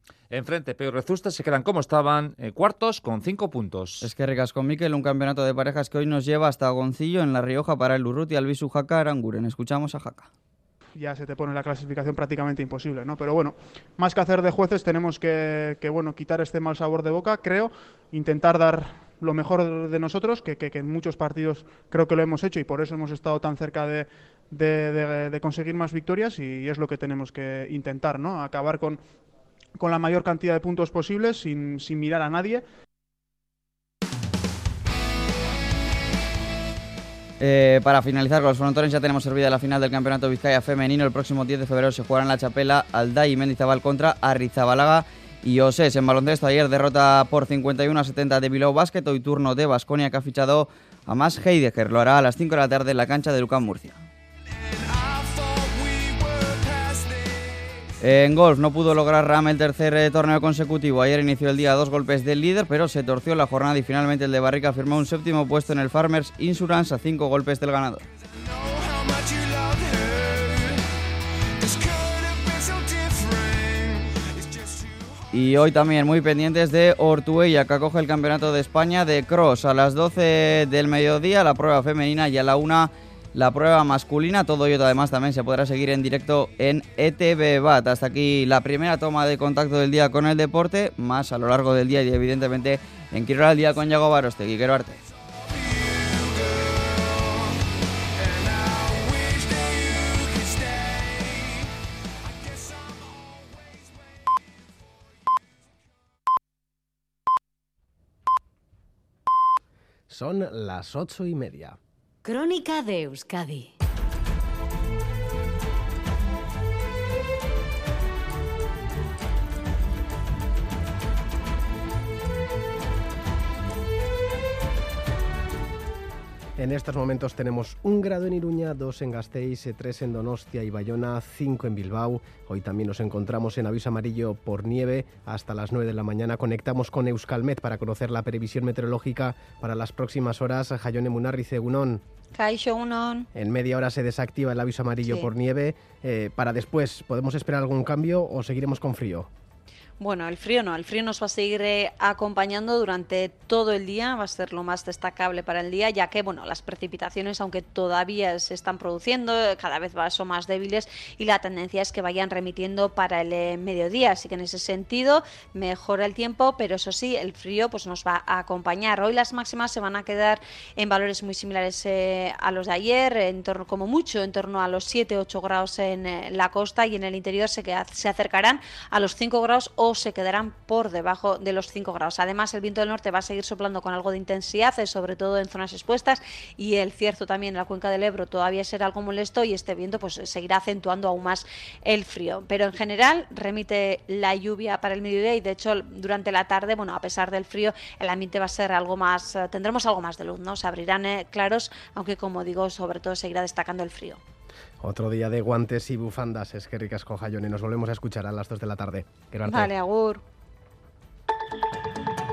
Enfrente, Peo y Rezusta se quedan como estaban, eh, cuartos con cinco puntos. Es que ricas con Miquel, un campeonato de parejas que hoy nos lleva hasta Goncillo en La Rioja para el Urruti, Albisu, Jaca, Aranguren. Escuchamos a Jaca ya se te pone la clasificación prácticamente imposible, ¿no? Pero bueno, más que hacer de jueces tenemos que, que bueno, quitar este mal sabor de boca, creo, intentar dar lo mejor de nosotros, que, que, que, en muchos partidos creo que lo hemos hecho y por eso hemos estado tan cerca de, de, de, de conseguir más victorias y, es lo que tenemos que intentar, ¿no? Acabar con, con la mayor cantidad de puntos posibles sin, sin mirar a nadie Eh, para finalizar con los frontones ya tenemos servida la final del Campeonato Vizcaya Femenino. El próximo 10 de febrero se jugará en la Chapela Alday y Mendizabal contra Arrizabalaga y Osés. En baloncesto ayer derrota por 51 a 70 de Bilbao Basket. Hoy turno de Basconia que ha fichado a Mas Heidegger. Lo hará a las 5 de la tarde en la cancha de Lucán Murcia. En golf no pudo lograr Ram el tercer eh, torneo consecutivo. Ayer inició el día a dos golpes del líder, pero se torció la jornada y finalmente el de Barrica firmó un séptimo puesto en el Farmers Insurance a cinco golpes del ganador. Y hoy también muy pendientes de Ortuella, que acoge el Campeonato de España de Cross. A las 12 del mediodía la prueba femenina y a la 1 la prueba masculina. Todo ello además también se podrá seguir en directo en ETV BAT. Hasta aquí la primera toma de contacto del día con el deporte, más a lo largo del día y evidentemente en Quiero al día con Yago Barostegui. Quiero arte. Son las ocho y media. Crónica de Euskadi. En estos momentos tenemos un grado en Iruña, dos en Gasteiz, tres en Donostia y Bayona, cinco en Bilbao. Hoy también nos encontramos en aviso amarillo por nieve hasta las 9 de la mañana. Conectamos con Euskalmet para conocer la previsión meteorológica para las próximas horas. Jayone Munarrice, Unón. En media hora se desactiva el aviso amarillo Sí. por nieve. Eh, para después, ¿podemos esperar algún cambio o seguiremos con frío? Bueno, el frío no, el frío nos va a seguir eh, acompañando durante todo el día, va a ser lo más destacable para el día, ya que bueno, las precipitaciones, aunque todavía se están produciendo, eh, cada vez son más débiles y la tendencia es que vayan remitiendo para el eh, mediodía, así que en ese sentido mejora el tiempo, pero eso sí, el frío pues nos va a acompañar. Hoy las máximas se van a quedar en valores muy similares a los de ayer, en torno como mucho, en torno a los 7-8 grados en la costa y en el interior se, se acercarán a los 5 grados o se quedarán por debajo de los 5 grados. Además, el viento del norte va a seguir soplando con algo de intensidad, eh, sobre todo en zonas expuestas, y el cierzo también en la cuenca del Ebro todavía será algo molesto y este viento pues seguirá acentuando aún más el frío. Pero en general remite la lluvia para el mediodía y de hecho durante la tarde, bueno, a pesar del frío, el ambiente va a ser algo más, eh, tendremos algo más de luz, ¿no? Se abrirán eh, claros, aunque como digo, sobre todo seguirá destacando el frío. Otro día de guantes y bufandas. Es que ricas con Jayone. Nos volvemos a escuchar a las 2 de la tarde. Quiero arte. Vale, agur.